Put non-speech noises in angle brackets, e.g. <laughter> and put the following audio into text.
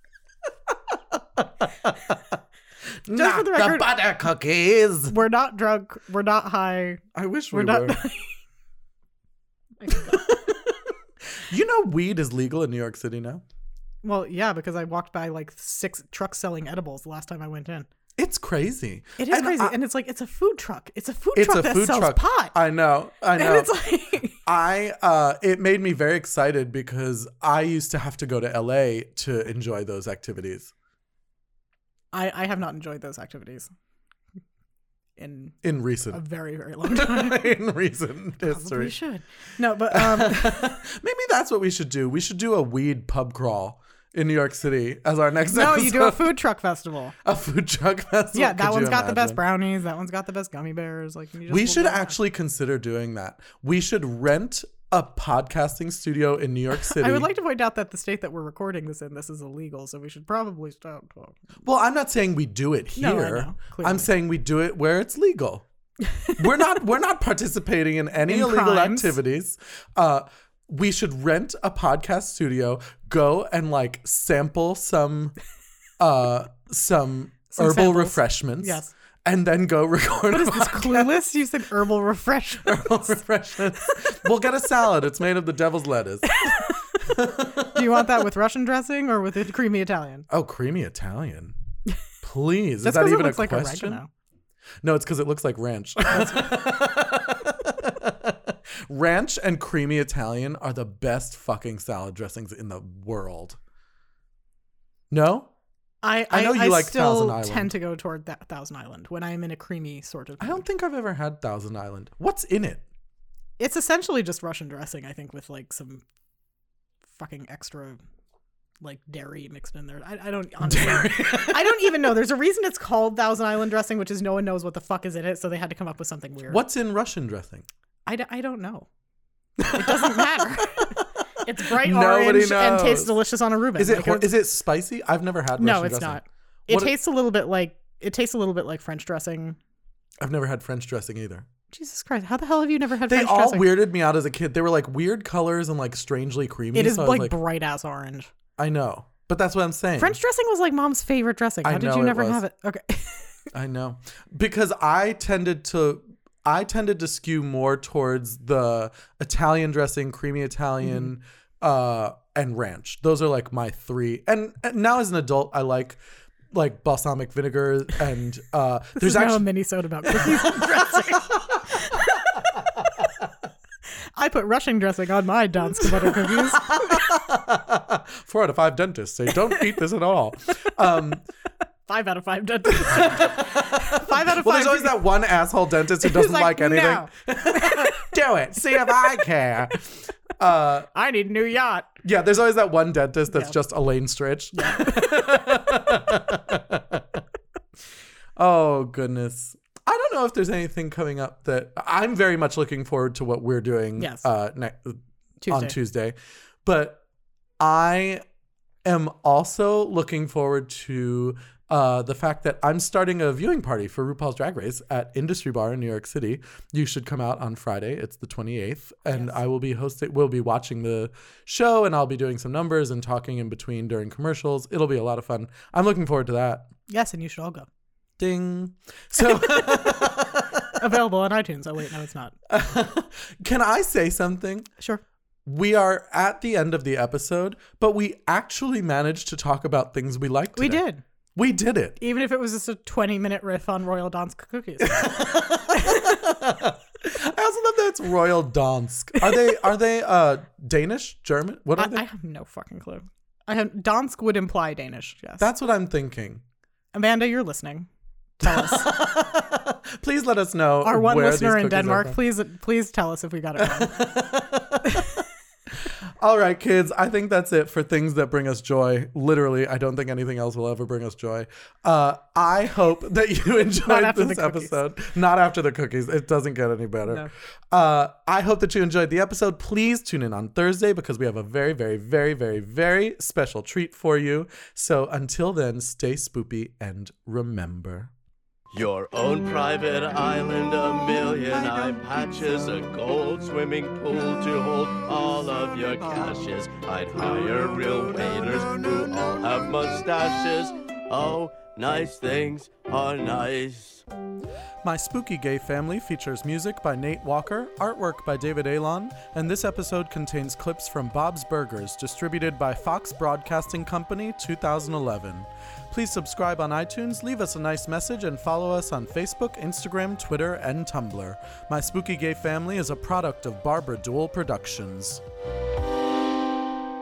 Just <laughs> Just for the record- butter cookies. We're not drunk. We're not high. I wish we We're were not. You know, weed is legal in New York City now. well, yeah, because I walked by like six trucks selling edibles the last time I went in. It's crazy. It is And crazy, I- and it's like it's a food truck. It's a food it's truck a that food sells truck. pot. I know. I know. and it's like <laughs> I uh it made me very excited because I used to have to go to LA to enjoy those activities I, I have not enjoyed those activities in in a recent very very long time. <laughs> in recent Probably history. should. No, but <laughs> um, Maybe that's what we should do. We should do a weed pub crawl in New York City as our next no, you do a episode. food truck festival. a food truck festival. Yeah, that Could one's you got the best imagine? brownies. That one's got the best gummy bears. Like you just We hold should them. actually consider doing that. We should rent a podcasting studio in New York <laughs> City. I would like to point out that the state that we're recording this in, this is illegal, so we should probably stop <laughs> talking. Well, I'm not saying we do it No, I know, here. clearly. I'm saying we do it where <laughs> it's legal. we're not we're not participating in any In illegal crimes. activities. Uh, we should rent a podcast studio, go and like sample some uh some, <laughs> Some herbal samples. refreshments. Yes. And then go <laughs> record What is a this clueless? You said herbal refreshment. herbal refreshments. we'll get a salad. It's made of the devil's lettuce. <laughs> <laughs> Do you want that with Russian dressing or with it creamy Italian? Oh, creamy Italian. Please. Is That's that because even it looks a like question? oregano. No, it's because it looks like ranch. <laughs> ranch and creamy Italian are the best fucking salad dressings in the world. No? I, I I know you like still Thousand Island. tend to go toward that Thousand Island when I am in a creamy sort of. I don't think I've ever had Thousand Island. What's in it? It's essentially just Russian dressing, I think, with like some fucking extra like dairy mixed in there. I, I don't <laughs> honestly, I don't even know. There's a reason it's called Thousand Island dressing, which is no one knows what the fuck is in it, so they had to come up with something weird. What's in Russian <laughs> dressing? I, d- I don't know. It doesn't matter. it's bright <laughs> Nobody orange and knows. tastes delicious on a Reuben. Is it Like, hor- it's- is it spicy? I've never had Russian no, it's dressing. not. It What- tastes a little bit like It tastes a little bit like French dressing. I've never had French dressing either. Jesus Christ! How the hell have you never had They French all dressing? weirded me out as a kid. They were like weird colors and like strangely creamy. it is so I was like, like, bright ass orange. I know, but that's what I'm saying. French dressing was like mom's favorite dressing. I How did know you it never was. have it? Okay. I know. Because I tended to I tended to skew more towards the Italian dressing, creamy Italian, uh, and ranch. Those are like my three. And, and now as an adult, I like like balsamic vinegar and uh There's there's now a actually mini soda about cookies and dressing. I put Russian dressing on my Don's butter cookies. four out of five dentists say don't eat this at all. Um Five out of five dentists. five out of five. well there's always that one <laughs> asshole dentist who doesn't like, anything. No, Do it. See if I care. Uh I need a new yacht. Yeah, there's always that one dentist that's Yeah. just Elaine Stritch. <laughs> oh goodness. I don't know if there's anything coming up that I'm very much looking forward to what we're doing Yes. uh, ne- Tuesday. on Tuesday. But I am also looking forward to uh, the fact that I'm starting a viewing party for RuPaul's Drag Race at Industry Bar in New York City. You should come out on Friday. It's the 28th, and I will be hosting. We'll be watching the show, and I'll be doing some numbers and talking in between during commercials. It'll be a lot of fun. I'm looking forward to that. Yes, and you should all go. Ding. So, <laughs> Available on iTunes. Oh wait, no, it's not. can I say something? Sure. We are at the end of the episode, but we actually managed to talk about things we liked. We today. did. We did it. Even if it was just a 20 minute riff on Royal Don's cookies. I also love that it's Royal Dansk. Are they are they uh Danish? German? What are I, they? I have no fucking clue. I have, Dansk would imply Danish. Yes. That's what I'm thinking. Amanda, you're listening. Tell us. please let us know. Our one where these listener in cookies are Denmark, from. please please tell us if we got it wrong. All right, kids. I think that's it for things that bring us joy. Literally, I don't think anything else will ever bring us joy. Uh, I hope <laughs> that you enjoyed after this the cookies. episode. Not after the cookies. It doesn't get any better. Uh, I hope that you enjoyed the episode. Please tune in on Thursday because we have a very, very, very, very, very special treat for you. So until then, stay spoopy and remember. Your own private island, a million eye patches, a gold swimming pool to hold all of your caches. I'd hire real waiters who all have mustaches. Oh, nice things are nice. My Spooky Gay Family features music by Nate Walker, artwork by David Alon, and this episode contains clips from Bob's Burgers, distributed by Fox Broadcasting Company 2011. Please subscribe on iTunes, leave us a nice message, and follow us on Facebook, Instagram, Twitter, and Tumblr. My Spooky Gay Family is a product of Barbara Dual Productions.